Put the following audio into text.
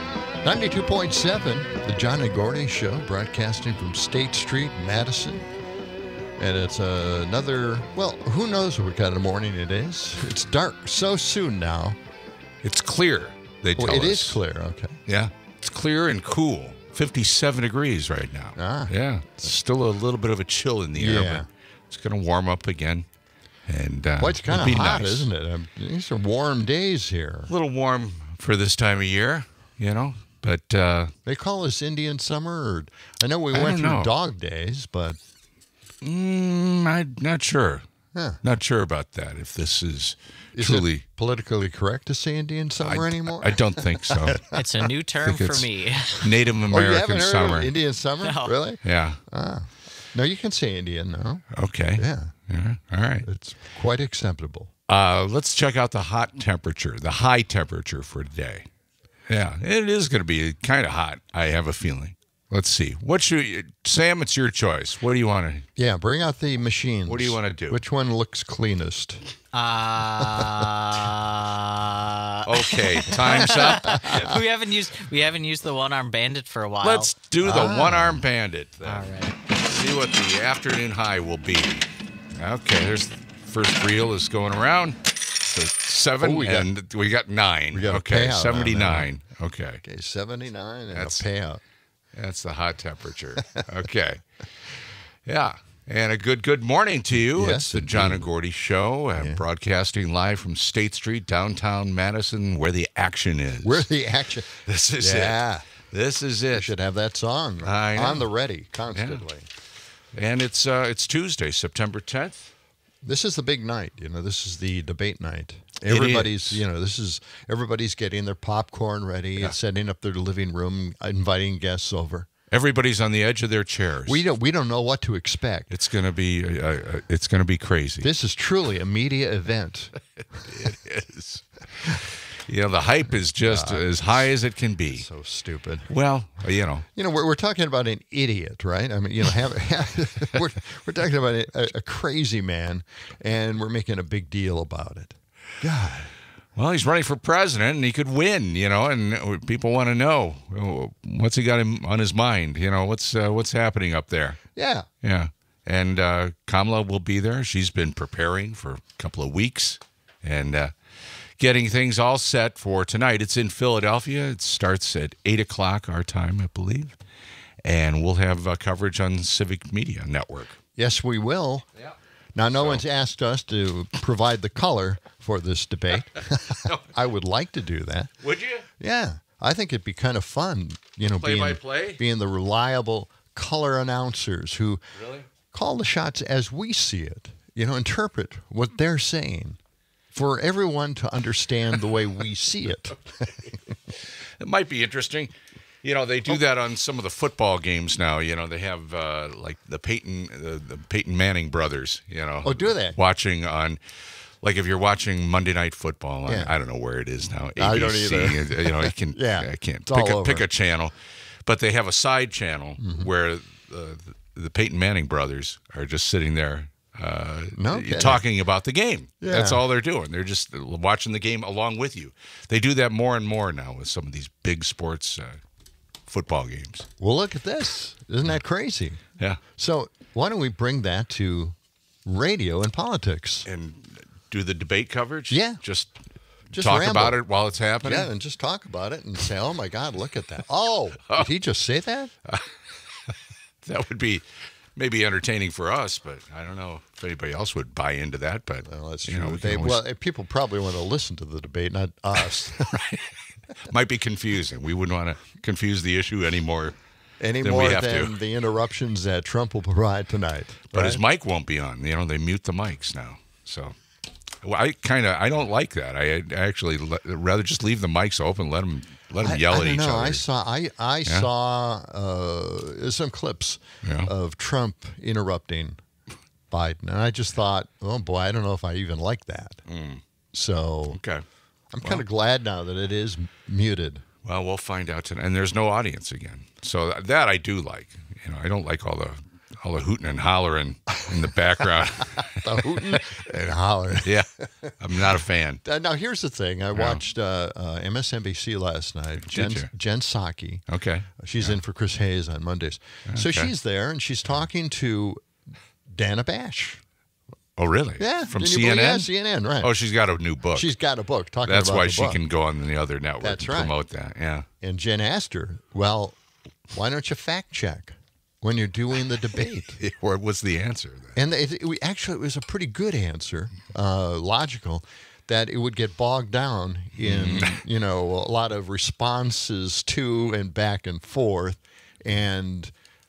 92.7, the John and Gordy Show, broadcasting from State Street, Madison. And it's another, well, who knows what kind of morning it is? It's dark so soon now. It's clear. They tell Well, it us. is clear, okay. Yeah, it's clear and cool. 57 degrees right now. Ah. Yeah, it's still a little bit of a chill in the air, Yeah. but it's going to warm up again. And uh, Well, it's kind it'll of be hot, nice. isn't it? Um, these are warm days here. A little warm for this time of year, you know. But uh, They call this Indian summer, or I know we I went through know. dog days, but mm, I'm not sure. Huh. Not sure about that. If this is, is truly, it politically correct to say Indian summer I, anymore? I don't think so. It's a new term for me. Native oh, you American haven't heard summer. of Indian summer? No. Really? yeah. No, you can say Indian now. Okay. Yeah, Yeah. All right. it's quite acceptable. Uh, let's check out the hot temperature, the high temperature for today. Yeah, it is going to be kind of hot. I have a feeling. Let's see. What should you, Sam? It's your choice. What do you want to? Yeah, bring out the machines. What do you wanna do? Which one looks cleanest? Uh, Okay, time's up. we haven't used we haven't used the one arm bandit for a while. Let's do the Ah. one-arm bandit. Then. All right. See what the afternoon high will be. Okay, there's the first reel is going around. So seven, Oh, we got- and we got nine. we got okay, on seventy-nine. Okay. Okay, 79 and That's- a payout. That's the hot temperature. Okay. yeah. And a good good morning to you. Yes, it's the John and Gordy Show, uh, broadcasting live from State Street, downtown Madison, where the action is. Where's the action? this is Yeah. it. This is You it. should have that song on the ready constantly. And it's uh, it's Tuesday, September 10th. This is the big night. You know, this is the debate night. Everybody's, you know, this is everybody's getting their popcorn ready and setting up their living room, inviting guests over. Everybody's on the edge of their chairs. We don't, we don't know what to expect. it's gonna be uh, uh, it's gonna be crazy. This is truly a media event. it is. You know, the hype is just as high as it can be. So stupid. Well, you know, You know, we're, we're talking about an idiot, right? I mean, you know, have, we're, we're talking about a, a crazy man, and we're making a big deal about it. God. Well, he's running for president, and he could win. You know, and people want to know uh, what's he got him on his mind. You know, what's uh, what's happening up there. Yeah. Yeah, and uh, Kamala will be there. She's been preparing for a couple of weeks and uh, getting things all set for tonight. It's in Philadelphia. It starts at eight o'clock our time, I believe, and we'll have uh, coverage on Civic Media Network. Yes, we will. Yeah. Now, no one's asked us to provide the color for this debate. I would like to do that. Would you? Yeah, I think it'd be kind of fun, you know, being, Play-by-play? being the reliable color announcers who Really? call the shots as we see it, you know, interpret what they're saying for everyone to understand the way we see it. It might be interesting. You know, they do Oh. that on some of the football games now. You know, they have uh, like the Peyton, the, the Peyton Manning brothers. You know, Oh, do they? Watching on, like if you're watching Monday Night Football, on, Yeah. I don't know where it is now. ABC, I don't either. You know, you can, Yeah, I can't pick a, pick a channel, but they have a side channel Mm-hmm. where uh, the, the Peyton Manning brothers are just sitting there. Uh, No talking about the game. Yeah. That's all they're doing. They're just watching the game along with you. They do that more and more now with some of these big sports uh, football games. Well, look at this. Isn't that crazy? Yeah, So, why don't we bring that to radio and politics? and do the debate coverage. Yeah. just Just talk ramble. about it while it's happening. Yeah, and just talk about it and say, "Oh my God, look at that!" Oh, did he just say that? That would be maybe entertaining for us, but I don't know if anybody else would buy into that. But Well, that's you true. know, we they, always- well, eh, people probably want to listen to the debate, not us, might be confusing. We wouldn't want to confuse the issue anymore. any Then we more than the interruptions that Trump will provide tonight. But right? his mic won't be on. You know, they mute the mics now. So well, I kind of I don't like that. I, I actually rather just leave the mics open, let them let them I- yell I at each know. other. I saw I I Yeah. saw uh, some clips Yeah. of Trump interrupting Biden, and I just thought, oh boy, I don't know if I even like that. Mm. So okay. I'm kind of glad now that it is muted. Well, we'll find out tonight. And there's no audience again, so that I do like. You know, I don't like all the all the hooting and hollering in the background. The hooting and hollering. yeah, I'm not a fan. Uh, now here's the thing. I watched uh, uh, MSNBC last night. Jen? Jen Psaki. Okay. She's in for Chris Hayes on Mondays. So she's there and she's talking to Dana Bash. Oh, really? Yeah, From CNN. that? CNN, right? Oh, she's got a new book. she's got a book talking That's why she book. can go on the other network That's and right. promote that. Yeah. And Jen asked her, "Well, why don't you fact check when you're doing the debate?" What was the answer? Then? And it, it, we- actually, it was a pretty good answer, uh, logical, that it would get bogged down in you know a lot of responses to and back and forth, and